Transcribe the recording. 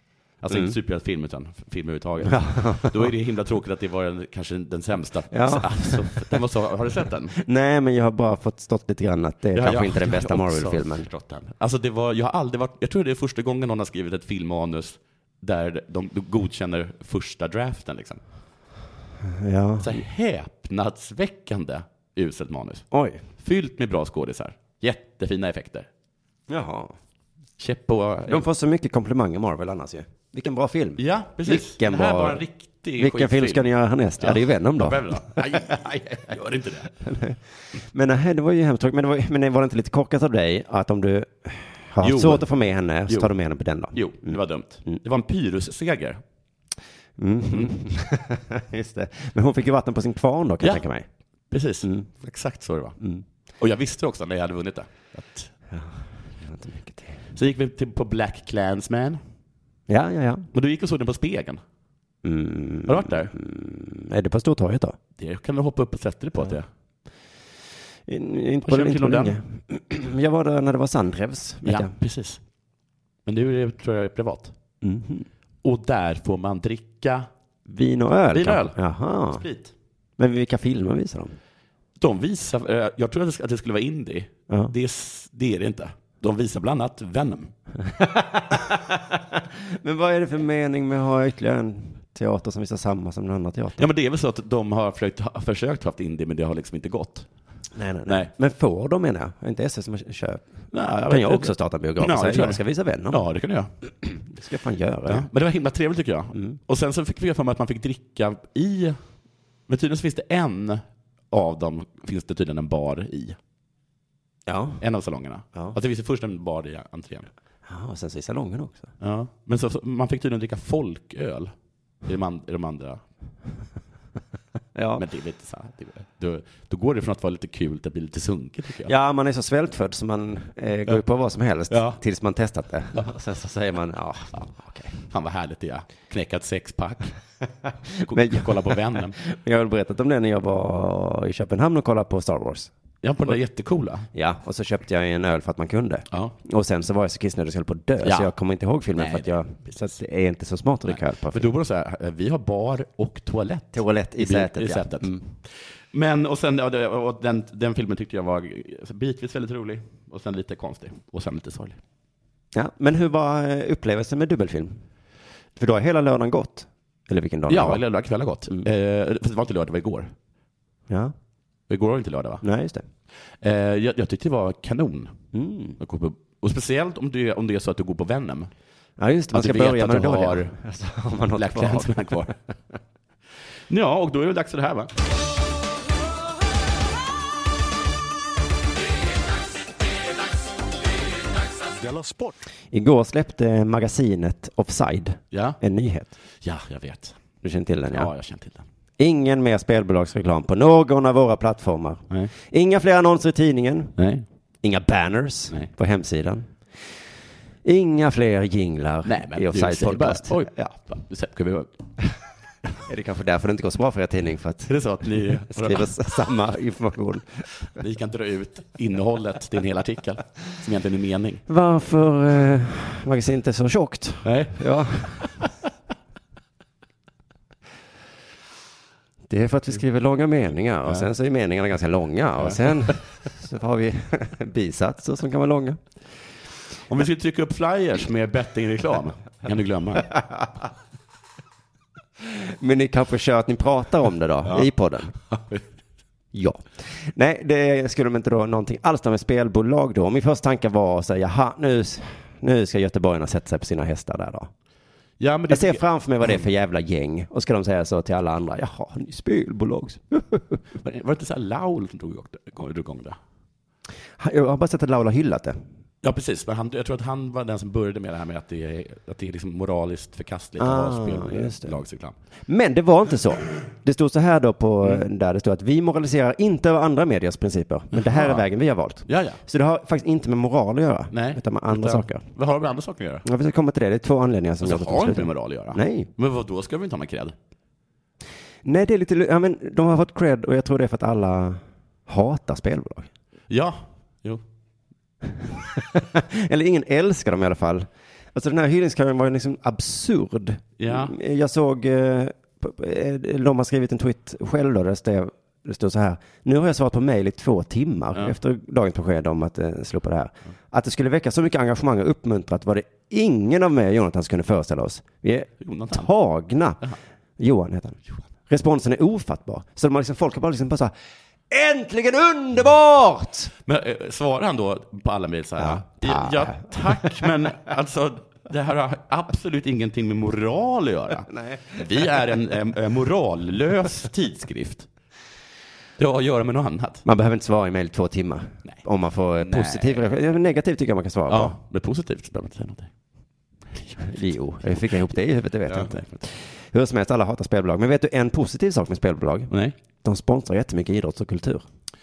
Alltså Mm. inte superhjältefilm utan f- film överhuvudtaget. Då är det himla tråkigt att det var den, kanske den sämsta. Ja. Så- Alltså, den var så, har du sett den? Nej, men jag har bara fått stått lite grann att det är Ja, kanske ja, inte den jag har bästa också Marvel-filmen. förstått den. Alltså det var, jag har aldrig varit, jag tror det är första gången någon har skrivit ett filmmanus där de godkänner första draften liksom. Ja. Så här häpnadsväckande uselt manus. Oj. Fyllt med bra skådisar. Jättefina effekter. Jaha. Käpp på... De får så mycket komplimanger Marvel annars ju. Vilken bra film. Ja, precis. Vilken det här bra- var en riktig Vilken film ska ni göra härnäst? Ja, det är ju Venom då. Vem då? Aj, aj, aj, gör inte det. Men nej, det var ju hemskt tråkigt. Men, det var, men var det inte lite korkat av dig att om du har haft Jo. svårt att få med henne så Jo. tar du med henne på den då? Mm. Jo, det var dumt. Det var en pyrrusseger. Mm. Just det. Men hon fick ju vatten på sin kvarn då, kan jag Ja. tänka mig. Precis, exakt så det var. Mm. Och jag visste också när jag hade vunnit det. Att... Det var inte mycket till. Så gick vi till, på Black Clansman. Ja, ja, ja. Men du gick och såg den på spegeln. Mm. Har du varit där? Är det på Stortorget då? Det kan du hoppa upp och sätta dig på. att Det. In, inte Vad på, känner inte på till om länge. Jag var där när det var Sandrevs. vet Ja, jag. precis. Men nu är det, tror jag är privat. Mhm. Och där får man dricka Vin och öl? Vin och kanske? Jaha. sprit. Men vilka filmer visar de? De visar, eh, jag trodde att det skulle vara indie. Ja. Det, är s- det är det inte. De visar bland annat Venom. Men vad är det för mening med att ha ytterligare en teater som visar samma som den andra teatern? Ja, men det är väl så att de har försökt, ha, försökt haft indie, men det har liksom inte gått. Nej, nej, Nej. Men får de menar jag? Är inte SS som köper? Nej, jag Kan vet jag inte. också starta en biograf Ja, och det säga tror jag. jag ska visa vänner? Ja, det kan du göra. Det ska jag fan göra. Ja. Men det var himla trevligt tycker jag. Mm. Och sen så fick vi för mig att man fick dricka i, men tydligen så finns det en av dem, finns det tydligen en bar i. Ja. En av salongerna. Ja. Alltså det finns ju först en bar i entrén. ja och sen så i salongen också. Ja. Men så, så, man fick tydligen dricka folköl i de, an, i de andra. Ja. Men det är lite så här, det, då, då går det från att vara lite kul till att bli lite sunkigt tycker jag. Ja, man är så svältfödd så man eh, går ju på vad som helst Ja. tills man testat det. Och Sen så säger man, ja, fan, okej. Fan vad härligt det är. Knäcka ett sexpack. K- Men jag- Kolla på vännen. Jag har väl berättat om det när jag var i Köpenhamn och kollade på Star Wars. Ja, på den där jättecoola. Ja, och så köpte jag en öl för att man kunde. Ja. Och sen så var jag så kissnödig så jag höll på att dö, Ja. så jag kommer inte ihåg filmen Nej, för att jag, så att det är inte så smart att dricka öl på För film. då var det så här, eh, vi har bar och toalett. Toalett i bil- sätet, I ja. Mm. sätet. Men, och sen, ja, det- och den, den filmen tyckte jag var bitvis väldigt rolig, och sen lite konstig, och sen lite sorglig. Ja, men hur var eh, upplevelsen med dubbelfilm? För då har hela lördagen gått. Eller vilken dag det Ja, var. eller lördag kväll har gått. Mm. Eh, fast det var inte lördag, det var igår. Ja, Igår var det inte lördag, va? nej just det. Eh, jag, jag tyckte det var kanon. Mm. att gå på- Och speciellt om det, om det är så att du går på Venom. Ja, just det. Man Att ska du vet börja att med det du dåliga. har Alltså, har man något Black kvar. Clansman kvar. ja, och då är det dags för det här, va? Igår släppte magasinet Offside Ja, en nyhet. ja jag vet. Du känner till den, Ja, ja. jag känner till den. Ingen mer spelbolagsreklam på någon av våra plattformar. Nej. Inga fler annonser i tidningen. Nej. Inga banners Nej. på hemsidan. Inga fler jinglar Nej, men i du Offside säger bara, Podcast. oj, ja, va, så kan vi, är Är det kanske därför det inte går så bra för er tidning? För att det så att ni skriva samma information. Ni kan dra ut innehållet till en hel artikel som egentligen är mening. Varför eh, magasinet är så tjockt? Nej. Ja. Det är för att vi skriver långa meningar och sen så är meningarna ganska långa och sen så har vi bisatser som kan vara långa. Om vi skulle trycka upp flyers med bettingreklam, kan du glömma. Men ni kanske kör att ni pratar om det då i podden? Ja. Nej, det skulle de inte då någonting alls där med spelbolag då. Min första tanke var att säga, jaha, nu, nu ska göteborgarna sätta sig på sina hästar där då. Ja, men Jag ser det, framför mig vad det är för jävla gäng och ska de säga så till alla andra, jaha, ni är spelbolag. var det inte så här Laul som drog igång- drog igång det? Jag har bara sett att Laula har hyllat det. Ja, precis. Men han, jag tror att han var den som började med det här med att det är, att det är liksom moraliskt förkastligt att Ah, ha just det. spelbolagsreklam. Men det var inte så. Det stod så här då på eh, Mm. där det stod att vi moraliserar inte över andra mediers principer, men det här är vägen vi har valt. Ja, ja. Så det har faktiskt inte med moral att göra, Nej. utan med andra Utan- saker. Vad har det med andra saker att göra? Ja, vi ska komma till det. Det är två anledningar som Det gör att de Alltså, har inte slutar. med moral att göra. Nej. Men vad då ska vi inte ha någon cred? Nej, det är lite... lu- Ja, men de har fått cred och jag tror det är för att alla hatar spelbolag. Ja, jo. Eller ingen älskar dem i alla fall. Alltså den här hyllningskören var ju liksom absurd. Ja. Jag såg... eh, p- p- eh, De har skrivit en tweet själv då, där det stod- det stod så här. Nu har jag svarat på mejl i två timmar Ja. efter dagens besked om att eh, slopa det här. Att det skulle väcka så mycket engagemang och uppmuntrat var det ingen av mig och Jonathan kunde föreställa oss. Vi är Jonathan. tagna. Johan heter han. Responsen är ofattbar. Så de har liksom, folk har bara liksom bara så här, äntligen underbart! Men eh, svarar han då på alla mejl så här? Ja, ja, tack, men alltså det här har absolut ingenting med moral att göra. Vi är en eh, morallös tidskrift. Det har att göra med något annat. Man behöver inte svara i mejl två timmar. Nej. Om man får eh, positiv reaktion. Ja, men Negativ tycker jag man kan svara Ja, det är positivt. så behöver man inte säga på. någonting. Jo, hur fick jag ihop det i huvudet? Det vet jag inte. Hur som helst, alla hatar spelbolag. Men vet du en positiv sak med spelbolag? Nej. De sponsrar jättemycket idrott och kultur.